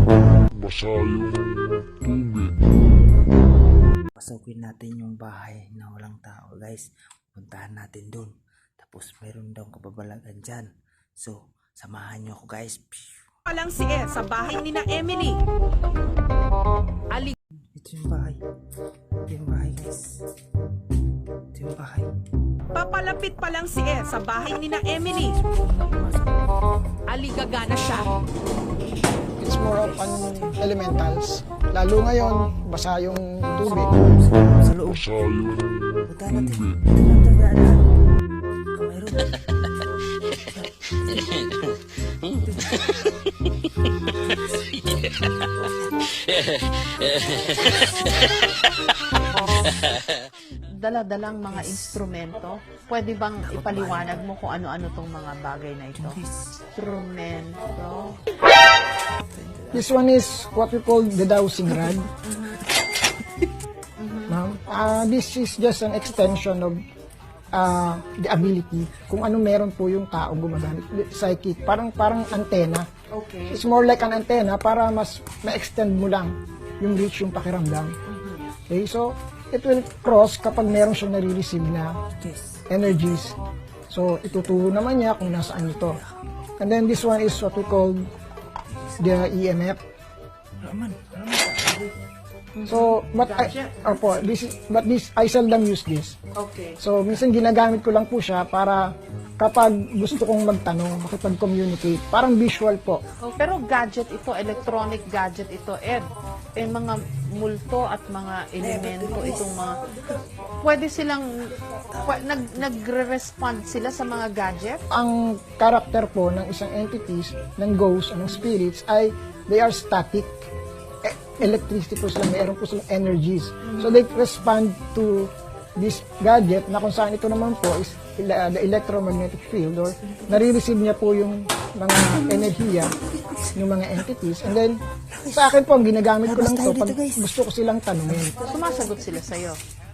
Basa yung. Pasukin natin yung bahay na walang tao, guys. Puntahan natin dun. Tapos meron daw kababalagan dyan. So, samahan nyo ako, guys. pa lang si Ed sa bahay ni na Emily. Ali Ito yung bahay. Ito yung bahay, guys. Ito yung bahay. papalapit pa lang si Ed sa bahay ni na Emily. Aligaga na siya. It's more of an elementals. Lalo ngayon, basa yung tubig. Sa loob. Basa yung Punta natin. Ito lang dala-dalang mga instrumento. Pwede bang ipaliwanag mo kung ano-ano tong mga bagay na ito? Instrumento. This one is what we call the dowsing rod. Ma'am, ah, this is just an extension of ah, the ability kung ano meron po yung taong gumagamit. Psychic, parang parang antena. Okay. It's more like an antenna para mas ma-extend mo lang yung reach yung pakiramdam. Okay, so it will cross kapag meron siyang nare-receive na energies. So, ituturo naman niya kung nasaan ito. And then this one is what we call the EMF. Raman. So, but I, opo, this is, but this, I seldom use this. Okay. So, minsan ginagamit ko lang po siya para kapag gusto kong magtanong, makipag-communicate, parang visual po. Pero gadget ito, electronic gadget ito, Ed. Eh, mga multo at mga elemento itong mga... Pwede silang... pw- nag, nagre-respond sila sa mga gadget? Ang karakter po ng isang entities, ng ghosts, ng spirits, ay they are static. E- electricity po sila, mayroon po silang energies. So they respond to this gadget na kung saan ito naman po is the electromagnetic field or nare-receive niya po yung mga enerhiya ng mga entities. And then, sa akin po, ang ginagamit ko lang to pag gusto ko silang tanungin. Sumasagot sila sa'yo.